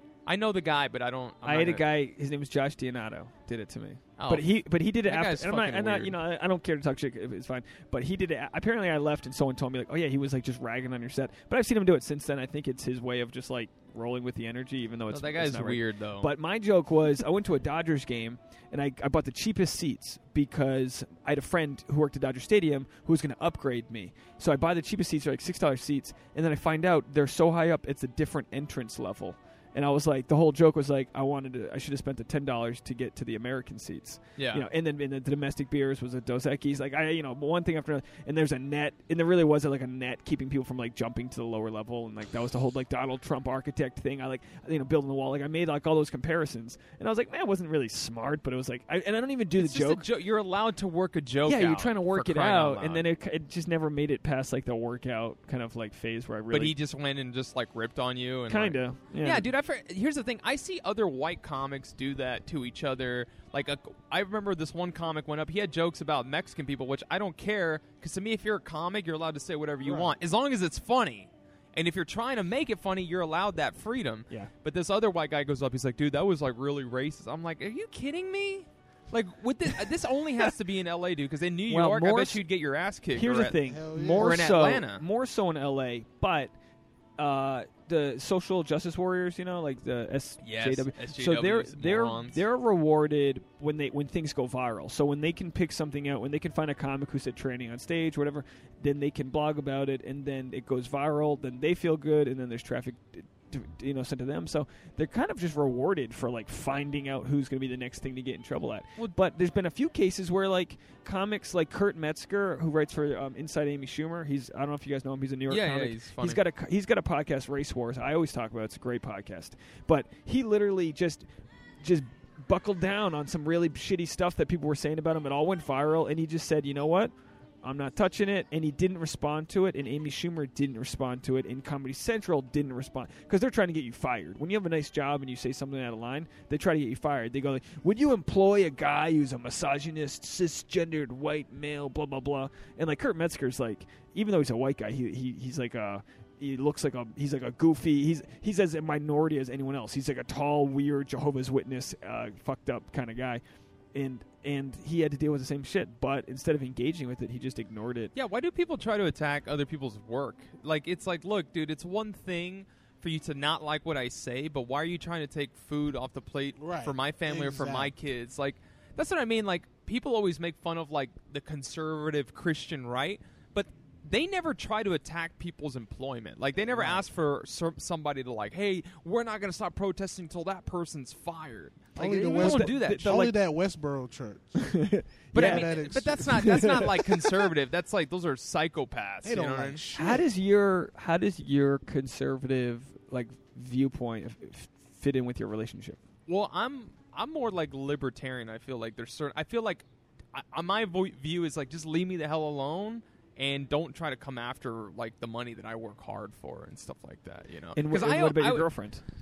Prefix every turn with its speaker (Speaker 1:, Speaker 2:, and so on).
Speaker 1: I know the guy, but I don't. I'm
Speaker 2: i
Speaker 1: not
Speaker 2: had a
Speaker 1: gonna-
Speaker 2: guy. His name was Josh Dionato. Did it to me.
Speaker 1: Oh.
Speaker 2: But he, but he did it
Speaker 1: That guy's
Speaker 2: after. And I'm
Speaker 1: fucking
Speaker 2: not, I'm not,
Speaker 1: weird.
Speaker 2: you know, I- I don't care to talk shit. It's fine. But he did it. a- Apparently, I left, and someone told me like, oh yeah, he was like just ragging on your set. But I've seen him do it since then. I think it's his way of just like rolling with the energy, even though
Speaker 1: No,
Speaker 2: it's
Speaker 1: that
Speaker 2: it's
Speaker 1: guy's
Speaker 2: not right.
Speaker 1: weird though.
Speaker 2: But my joke was I went to a Dodgers game and I, I bought the cheapest seats because I had a friend who worked at Dodger Stadium who was going to upgrade me. So I buy the cheapest seats, they're like $6 seats, and then I find out they're so high up, it's a different entrance level. And I was like, the whole joke was like, I wanted to, I should have spent the ten dollars to get to the American seats,
Speaker 1: yeah,
Speaker 2: you know. And then and the domestic beers was a Dos Equis, like I, you know, one thing after another. And there's a net, and there really was like a net keeping people from like jumping to the lower level, and like that was the whole like Donald Trump architect thing. I like, you know, building the wall. Like I made like all those comparisons, and I was like, man, it wasn't really smart, but it was like, I, and I don't even do
Speaker 1: it's
Speaker 2: the
Speaker 1: just
Speaker 2: joke.
Speaker 1: a jo- you're allowed to work a joke.
Speaker 2: yeah, you're
Speaker 1: out
Speaker 2: trying to
Speaker 1: for
Speaker 2: work it
Speaker 1: crying
Speaker 2: out, and
Speaker 1: loud.
Speaker 2: then it, it just never made it past like the workout kind of like phase where I really
Speaker 1: but he just went and just like ripped on you and like-
Speaker 2: kind of
Speaker 1: yeah. dude i've for, here's the thing. I see other white comics do that to each other. Like, a, I remember this one comic went up. He had jokes about Mexican people, which I don't care because to me, if you're a comic, you're allowed to say whatever you
Speaker 3: Right.
Speaker 1: want as long as it's funny. And if you're trying to make it funny, you're allowed that freedom.
Speaker 2: Yeah.
Speaker 1: But this other white guy goes up. He's like, "Dude, that was like really racist." I'm like, "Are you kidding me?" Like, with this, this only has to be in L.A., dude. Because in New
Speaker 2: Well,
Speaker 1: York, I
Speaker 2: more
Speaker 1: bet
Speaker 2: s-
Speaker 1: you'd get your ass kicked.
Speaker 2: Here's
Speaker 1: or
Speaker 2: the
Speaker 1: at-
Speaker 2: thing:
Speaker 3: Hell yeah.
Speaker 2: more
Speaker 1: Or in
Speaker 2: so,
Speaker 1: Atlanta.
Speaker 2: more so in L.A. But uh, the social justice warriors, you know, like the SJW.
Speaker 1: Yes,
Speaker 2: so they're
Speaker 1: SJWs,
Speaker 2: they're
Speaker 1: morons.
Speaker 2: they're rewarded when they when things go viral. So when they can pick something out, when they can find a comic who said training on stage, whatever, then they can blog about it, and then it goes viral. Then they feel good, and then there's traffic. To, you know, sent to them, so they're kind of just rewarded for like finding out who's going to be the next thing to get in trouble at.
Speaker 1: Well,
Speaker 2: But there's been a few cases where like comics like Kurt Metzger, who writes for um, Inside Amy Schumer, he's I don't know if you guys know him. He's a New York
Speaker 1: Yeah, yeah,
Speaker 2: comic.
Speaker 1: he's funny.
Speaker 2: he's got a he's got a podcast, Race Wars. I always talk about it. it's a great podcast. But he literally just just buckled down on some really shitty stuff that people were saying about him. It all went viral, and he just said, you know what? I'm not touching it, and he didn't respond to it, and Amy Schumer didn't respond to it, and Comedy Central didn't respond because they're trying to get you fired. When you have a nice job and you say something out of line, they try to get you fired. They go like, "Would you employ a guy who's a misogynist, cisgendered white male, blah blah blah?" And like Kurt Metzger's like, even though he's a white guy, he, he he's like a he looks like a he's like a goofy he's he's as a minority as anyone else. He's like a tall, weird Jehovah's Witness, uh, fucked up kind of guy, and and he had to deal with the same shit. But instead of engaging with it, he just ignored it.
Speaker 1: Yeah, why do people try to attack other people's work? Like, it's like, look, dude, it's one thing for you to not like what I say, but why are you trying to take food off the plate
Speaker 3: Right,
Speaker 1: for my family or for my
Speaker 3: exact.
Speaker 1: kids? Like, that's what I mean. Like, people always make fun of, like, the conservative Christian right, but they never try to attack people's employment. Like, they never ask for ser- somebody to, like, hey, we're not going to stop protesting until that person's fired. Like,
Speaker 3: Only
Speaker 1: they
Speaker 3: the
Speaker 1: don't
Speaker 3: West-
Speaker 1: do that.
Speaker 2: the-
Speaker 1: shit.
Speaker 3: Only
Speaker 2: like-
Speaker 3: that Westboro church.
Speaker 1: but,
Speaker 3: yeah,
Speaker 1: I mean,
Speaker 3: that is-
Speaker 1: but that's not that's not like conservative. That's like those are psychopaths.
Speaker 3: They
Speaker 1: you know
Speaker 3: don't
Speaker 1: what I
Speaker 3: like
Speaker 1: mean?
Speaker 3: shit.
Speaker 2: How does your how does your conservative like viewpoint f- f- fit in with your relationship?
Speaker 1: Well, I'm I'm more like libertarian. I feel like there's certain. I feel like I, I- my vo- view is like just leave me the hell alone and don't try to come after like the money that I work hard for and stuff like that. You know,
Speaker 2: And, wh-
Speaker 1: Uh, 'Cause
Speaker 2: and
Speaker 1: I-
Speaker 2: what about
Speaker 1: I-
Speaker 2: your girlfriend?